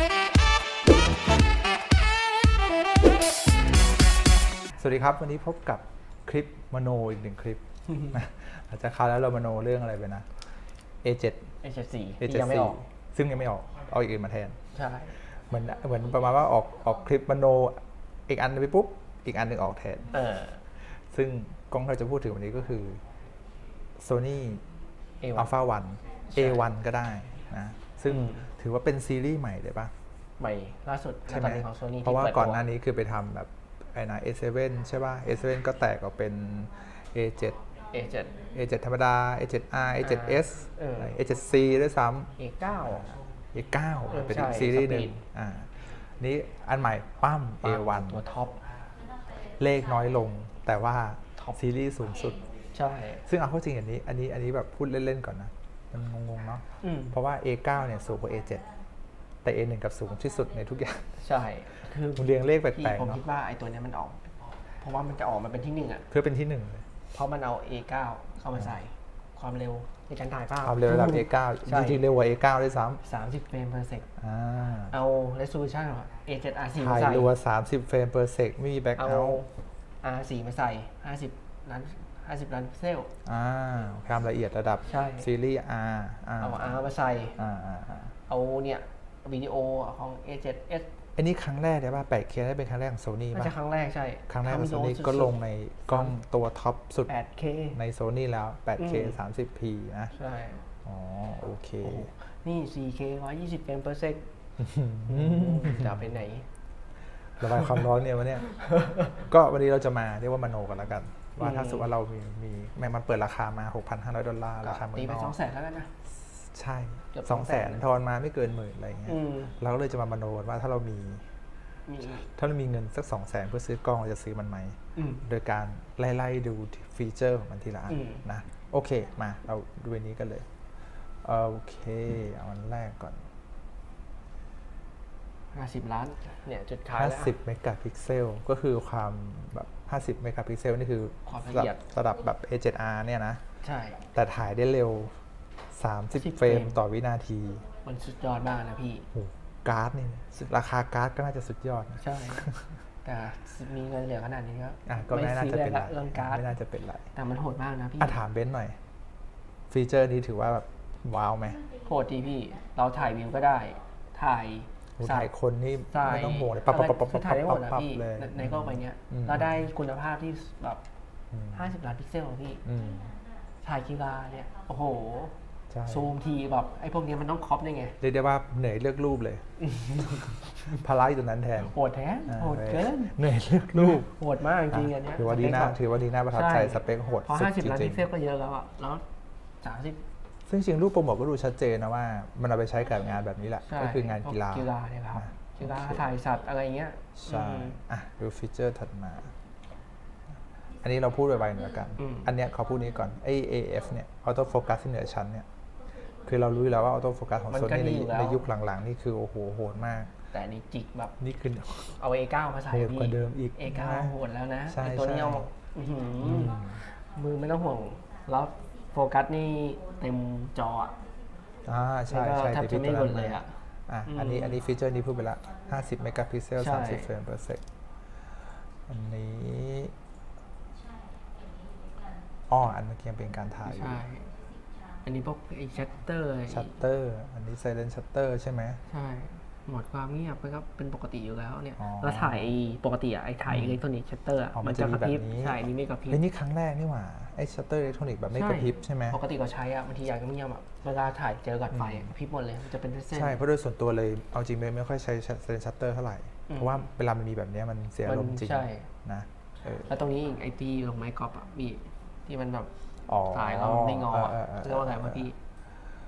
สวัสดีครับ วันนี้พบกับคลิปมโนอีกหนึ่งคลิปนะอาจจะคราวแล้วเรามโนเรื่องอะไรไปนะ A7 H4 A7 ที่ยังไม่ออก ซึ่งยังไม่ออก เอาอีกอื่นมาแทน ใช่ เหมือนเหมือนประมาณว่าออกออกคลิปมโนอีกอันหนึงไปปุ๊บ อีกอันหนึ่งออกแทน เออ ซึ่งกล้องที่เราจะพูดถึงวันนี้ก็คือ Sony A1 Alpha 1 A1 ก็ได้นะซึ่งอืมถือว่าเป็นซีรีส์ใหม่เลยปะใหม่ล่าสุดใช่ไหตมอนนี้ของ Sony เพราะว่าที่ปิดก่อนหตัวน้านี้คือไปทำแบบไอ้นะ A7 ใช่ป่ะ A7 ก็แตกออกเป็น A7 A7 A7 ธรรมดา A7R A7S เออ A7C ด้วยซ้ำ A9 A9 เออเป็นใช่อีกซีรีส์หนึ่งสปีด อ่านี่อันใหม่ปั้ม A1 ตัวท็อป เลขน้อยลง แต่ว่าท็อป ซีรีส์สูงสุด ใช่ ซึ่งเอาเข้าจริงอันนี้ อันนี้ อันนี้แบบพูดเล่นๆก่อนนะ มันงงๆเนาะ อืม เพราะว่า A9 เนี่ยสูงกว่า A7 แต่ A1 กับสูงที่สุดในทุกอย่าง ใช่ คือมึงเรียงเลขแปพี่ลกผๆมเนาะคิดว่าไอ้ตัวเนี้ยมันออก เพราะว่ามันจะออกมาเป็นที่หนึ่งอะ เพื่อเป็นที่หนึ่งเลยเพราะมันเอา A9 เข้ามาใส่ความเร็วในการถ่ายภาพ ความเร็วระดับ A9 ใช่ จริงๆเร็วกว่า A9 ด้วยซ้30เฟรม per sec ำอ่าเอา resolution ของ A7R4 มาถ่ายใส่รัว 30 เฟรม per sec ไม่มีแบ็คเอา เอาท์ R4 มาใส่ 50 ล้าน 50 ล้านพิกเซล อ่าความละเอียดระดับใช่ ซีรีส์ R อ่าเอา R มาใส่ อ่าอ่าอ่าเอาเนี่ยวิดีโอของ A7S อันนี้ครั้งแรกเลยป่ะ 8K ได้เป็นครั้งแรกของโซนี่น่าป่ะ จะครั้งแรกใช่ครั้งแรกของทำโซวิดีนี่โอก็สุดๆลงในกล้องตัวท็อปสุด 8K ในโซนี่แล้ว 8K อืม 30p นะ ใช่ อ๋อ โอเค นี่ 4K 120เฟรม per sec จะเอาไปไหน ระบายความร้อนเนี่ยวันเนี้ยก็วันนี้เราจะมาเรียกว่ามโนกันแล้วกัน ว่าถ้าอืมสมมติว่าเรามีมีแม่มันเปิดราคามา 6,500 ดอลลาร์ราคาเมือตีงไปนอสอกงแสนแล้วกันนะ ใช่เกือบสองแสน200,000ทอนมาไม่เกินหมื่นอะไรเงี้ยอืมเราก็เลยจะมามโนกันว่าถ้าเรามีมี ถ้าเรามีเงินสักสองแสนเพื่อซื้อกล้องเราจะซื้อมันไหมอืมโดยการไล่ๆดูฟีเจอร์ของมันทีละอันอืมนะ โอเค มาเราดูอันนี้กันเลย โอเค เอาอันแรกก่อน 50 ล้านเนี่ยจุดขายแล้ว 50เมกะพิกเซลก็คือความแบบ50เมกะพิกเซลนี่คือความละระเอีดัยบดระดับแบบ A7R เนี่ยนะ ใช่ แต่ถ่ายได้เร็ว 30 10เฟรมเฟรมต่อวินาที มันสุดยอดมากนะพี่โหการ์ดนี่ราคาการ์ดก็น่าจะสุดยอดนะใช่ แต่มีเงินเหลือขนาดนี้ก็อะก็ไม่น่าจะเป็นซื้อไรได้ละเรื่องการ์ดไม่น่าจะเป็นไรแต่มันโหดมากนะพี่อะถามเบนซ์หน่อย ฟีเจอร์นี้ถือว่าแบบว้าวไหมโหดดีพี่ เราถ่ายวิวก็ได้ ถ่ายโห ถ่ายคนนี่ถ่ายไม่ต้องห่วงเลยปั๊บปั๊บปั๊บปั๊บคือถ่ายได้หมดนะปั๊บพี่เลยในในกล้องใบเนี้ยอืมเราได้คุณภาพที่แบบอืม50ล้านพิกเซลอะพี่อืมถ่ายกีฬาเนี่ยโอ้โหใช่ซูมทีแบบไอ้พวกเนี้ยมันต้องครอปได้ไงเรียกได้ว่าเหนื่อยเลือกรูปเลยภาระอยู่ตรงนั้นแทนโหดแท้อ่าโหดเกินเหนื่อยเลือกรูปโหดมากจริงๆอันเนี้ยถือว่าดีน่าสเปคแบบถือว่าดีน่าประทับใจช่สเปคโหดเพราะสุด50จล้านริพิงกเซลก็เยอะแล้วอะแล้ว30ๆ ซึ่งจริงรูปโปรโมทก็ดูชัดเจนนะว่า มันเอาไปใช้กับงานแบบนี้แหละใช่ก็คืองานกีฬากีฬาเนี่ยครับอะกีฬาโอเคถ่ายสัตว์อะไรเงี้ยใช่อืมอะดูฟีเจอร์ถัดมา อันนี้เราพูดไวๆหน่อยละกันอืมอันเนี้ยเขาพูดนี้ก่อนไอ AF เนี่ยออโต้โฟกัสที่เหนือชั้นเนี่ยคือเรารู้อยู่แล้วว่าออโต้โฟกัสของมันโซก็นี่ในดีอยู่แล้วในยุคหลังๆ นี่คือโอ้โหโหดมาก แต่อันนี่จิกแบบนี่คือเอา A9 มาใส่โหดพี่กว่าเดิมอีก A9 นะโหดแล้วนะใช่ไอตัวนี้ใช่เอาอื้อหือออืมมือไม่ต้องห่วงแล้ว โฟกัสนี่เต็มจออะอ่าใช่แล้วก็ใช่แทบจะไม่พี่หตัวลุดนั้นเลยอะอะอืมอันนี้อันนี้ฟีเจอร์นี้พูดไปละ 50 เมกะพิกเซล ใช่ 30 เฟรม per sec อันนี้อ้ออันเมื่อกี้ยังเป็นการถ่ายอยู่ ใช่ อันนี้พวกไอชัตเตอร์ชัตเตอร์ อันนี้ silent shutter ใช่ไหม ใช่ โหมดความเงียบมันก็เป็นปกติอยู่แล้วเนี่ยอ๋อแล้วถ่ายไอ้ปกติอะไอถ่ายอิเล็กทรอนิกส์ชัตเตอร์อ๋อมัมันนจะจะมีกระพริบแบบนี้ ใช่อันนี้ไม่กระพริบ เฮ้ยนี่ครั้งแรกนี่หว่าไอ้ชัตเตอร์อิเล็กทรอนิกส์แบบไม่กระพริบใช่ไหม ปกติก็ใช้อะบางทีอยากจะเงียบอะเวลาถ่ายเจอกับไฟอะกระพริบหมดเลยมันจะเป็นเส้นๆใช่เพราะโดยส่วนตัวเลยเอาจริงไม่ไม่ค่อยใช้ silent shutter เท่าไหร่ อืมเพราะว่าเวลามันมีแบบเนี้ยมันเสียอารมณ์มันจริงใช่ นะเออแล้วตรงนี้อีกไอตีลงไม้กอล์ฟอะพี่ที่มันแบบอ๋อถ่ายแล้วไม่งออะเเออ เรียกว่าไงวะพี่